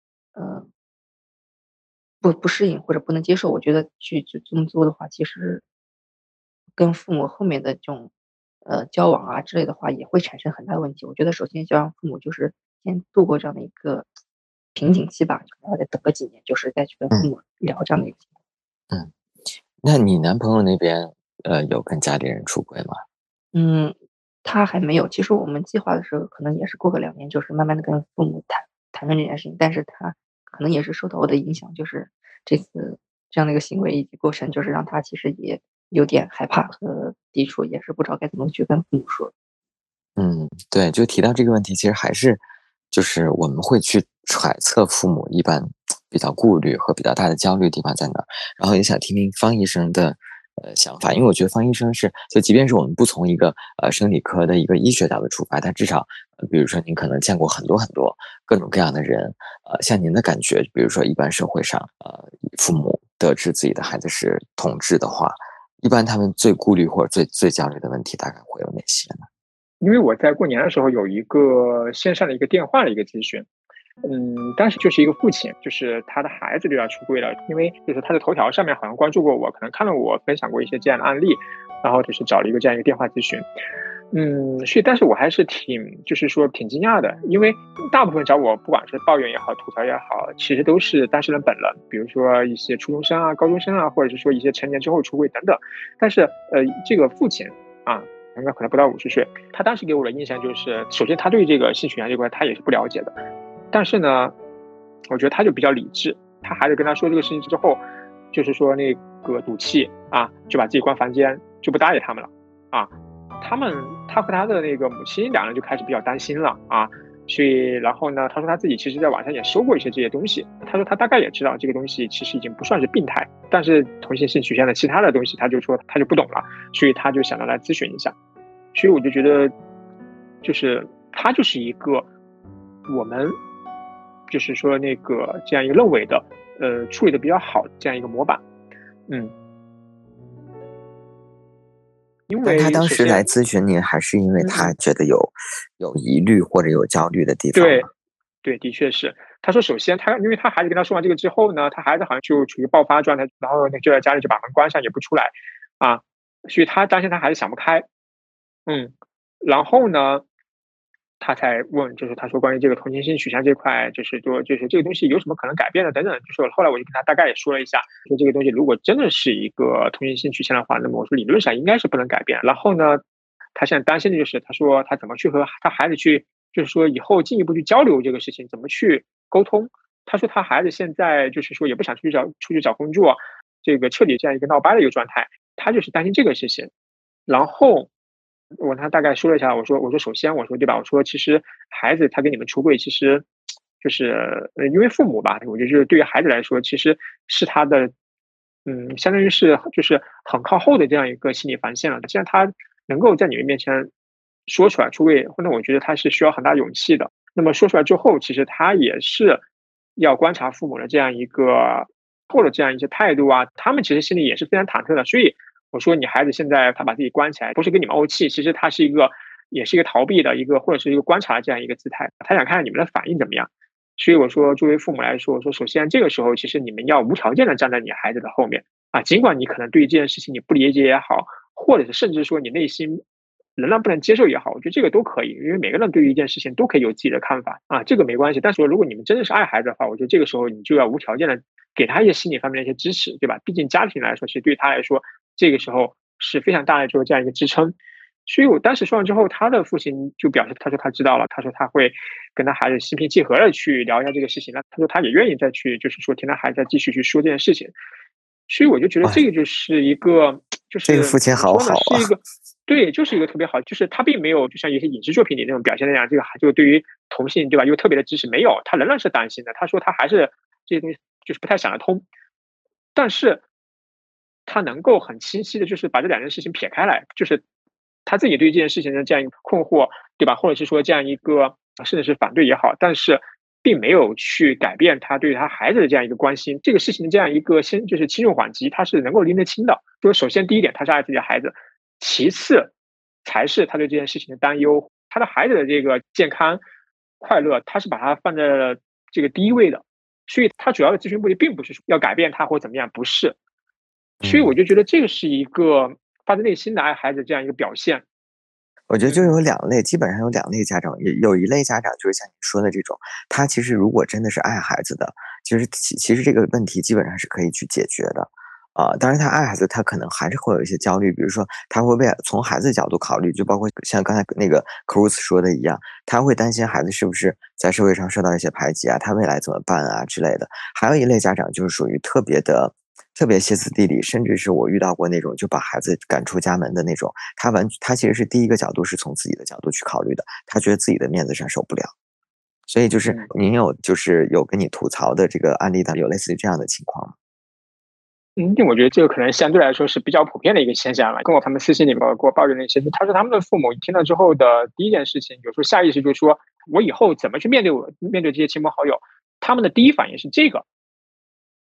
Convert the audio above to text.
呃，不不适应或者不能接受，我觉得去就这么做的话，其实跟父母后面的这种。呃，交往啊之类的话也会产生很大的问题。我觉得首先就让父母就是先度过这样的一个瓶颈期吧，然后再等个几年，就是再去跟父母聊这样的一个情况。嗯，那你男朋友那边呃有跟家里人出轨吗？嗯，他还没有。其实我们计划的时候可能也是过个两年，就是慢慢的跟父母谈谈论这件事情。但是他可能也是受到我的影响，就是这次这样的一个行为以及过程，就是让他其实也。有点害怕和抵触，也是不知道该怎么去跟父母说。嗯，对，就提到这个问题，其实还是就是我们会去揣测父母一般比较顾虑和比较大的焦虑地方在哪儿，然后也想听听方医生的呃想法，因为我觉得方医生是，就即便是我们不从一个呃生理科的一个医学角度出发，他至少，比如说您可能见过很多很多各种各样的人，呃，像您的感觉，比如说一般社会上，呃，父母得知自己的孩子是同志的话，一般他们最顾虑或者最最焦虑的问题大概会有哪些呢？因为我在过年的时候有一个线上的一个电话的一个咨询。嗯，当时就是一个父亲，就是他的孩子就要出柜了，因为就是他的头条上面好像关注过我，可能看到我分享过一些这样的案例，然后就是找了一个这样一个电话咨询。嗯，所以但是我还是挺就是说挺惊讶的，因为大部分找我不管是抱怨也好，吐槽也好，其实都是当事人本人，比如说一些初中生啊、高中生啊，或者是说一些成年之后出柜等等。但是呃，这个父亲啊，应该可能不到五十岁，他当时给我的印象就是，首先他对这个性取向这块他也是不了解的。但是呢，我觉得他就比较理智。他孩子跟他说这个事情之后，就是说那个赌气啊，就把自己关房间，就不搭理他们了啊。他们他和他的那个母亲两人就开始比较担心了啊。所以然后呢，他说他自己其实在网上也搜过一些这些东西。他说他大概也知道这个东西其实已经不算是病态，但是同性性取向的其他的东西，他就说他就不懂了，所以他就想着来咨询一下。所以我就觉得，就是他就是一个我们。就是说，那个这样一个漏尾的，呃，处理的比较好这样一个模板，嗯，因为他当时来咨询您，还是因为他觉得有有疑虑或者有焦虑的地方。对，对，的确是。他说，首先他因为他孩子跟他说完这个之后呢，他孩子好像就处于爆发状态，然后呢就在家里就把门关上，也不出来啊，所以他担心他孩子想不开，嗯，然后呢。他才问，就是他说关于这个同情心取向这块，就是说，就是这个东西有什么可能改变的等等。就是后来我就跟他大概也说了一下，说这个东西如果真的是一个同情心取向的话，那么我说理论上应该是不能改变。然后呢，他现在担心的就是，他说他怎么去和他孩子去，就是说以后进一步去交流这个事情，怎么去沟通。他说他孩子现在就是说也不想出去找出去找工作，这个彻底这样一个闹掰的一个状态，他就是担心这个事情。然后。我跟他大概说了一下，我说我说首先我说对吧？我说其实孩子他跟你们出柜，其实就是呃因为父母吧，我觉得就是对于孩子来说，其实是他的嗯，相当于是就是很靠后的这样一个心理防线了。既然他能够在你们面前说出来出柜，那我觉得他是需要很大勇气的。那么说出来之后，其实他也是要观察父母的这样一个后的这样一些态度啊，他们其实心里也是非常忐忑的，所以。我说你孩子现在他把自己关起来，不是跟你们怄气，其实他是一个，也是一个逃避的一个，或者是一个观察这样一个姿态，他想看看你们的反应怎么样。所以我说，作为父母来说，我说首先这个时候，其实你们要无条件的站在你孩子的后面啊，尽管你可能对于这件事情你不理解也好，或者是甚至说你内心仍然不能接受也好，我觉得这个都可以，因为每个人对于一件事情都可以有自己的看法啊，这个没关系。但是说如果你们真的是爱孩子的话，我觉得这个时候你就要无条件的给他一些心理方面的一些支持，对吧？毕竟家庭来说，其实对他来说。这个时候是非常大的，就是这样一个支撑。所以我当时说完之后，他的父亲就表示，他说他知道了，他说他会跟他孩子心平气和的去聊一下这个事情。那他说他也愿意再去，就是说听他孩子再继续去说这件事情。所以我就觉得这个就是一个，就是这个父亲好好啊，是一个对，就是一个特别好，就是他并没有就像有些影视作品里那种表现那样，这个就对于同性对吧，又特别的支持，没有，他仍然是担心的。他说他还是这些东西就是不太想得通，但是。他能够很清晰的，就是把这两件事情撇开来，就是他自己对这件事情的这样一个困惑，对吧？或者是说这样一个甚至是反对也好，但是并没有去改变他对他孩子的这样一个关心。这个事情的这样一个先就是轻重缓急，他是能够拎得清的。就是首先第一点，他是爱自己的孩子；其次才是他对这件事情的担忧，他的孩子的这个健康快乐，他是把它放在了这个第一位的。所以，他主要的咨询目的并不是要改变他或怎么样，不是。所以我就觉得这个是一个发自内心的爱孩子这样一个表现。我觉得就有两类，基本上有两类家长，有有一类家长就是像你说的这种，他其实如果真的是爱孩子的，其实其其实这个问题基本上是可以去解决的。啊，当然他爱孩子，他可能还是会有一些焦虑，比如说他会为从孩子的角度考虑，就包括像刚才那个 Cruz 说的一样，他会担心孩子是不是在社会上受到一些排挤啊，他未来怎么办啊之类的。还有一类家长就是属于特别的。特别歇斯底里，甚至是我遇到过那种就把孩子赶出家门的那种。他完，他其实是第一个角度是从自己的角度去考虑的，他觉得自己的面子上受不了。所以就是您有就是有跟你吐槽的这个案例当中有类似于这样的情况吗？嗯，我觉得这个可能相对来说是比较普遍的一个现象了。跟我他们私信里面给我抱怨那些，他说他们的父母听了之后的第一件事情，有时候下意识就说：“我以后怎么去面对我面对这些亲朋好友？”他们的第一反应是这个啊，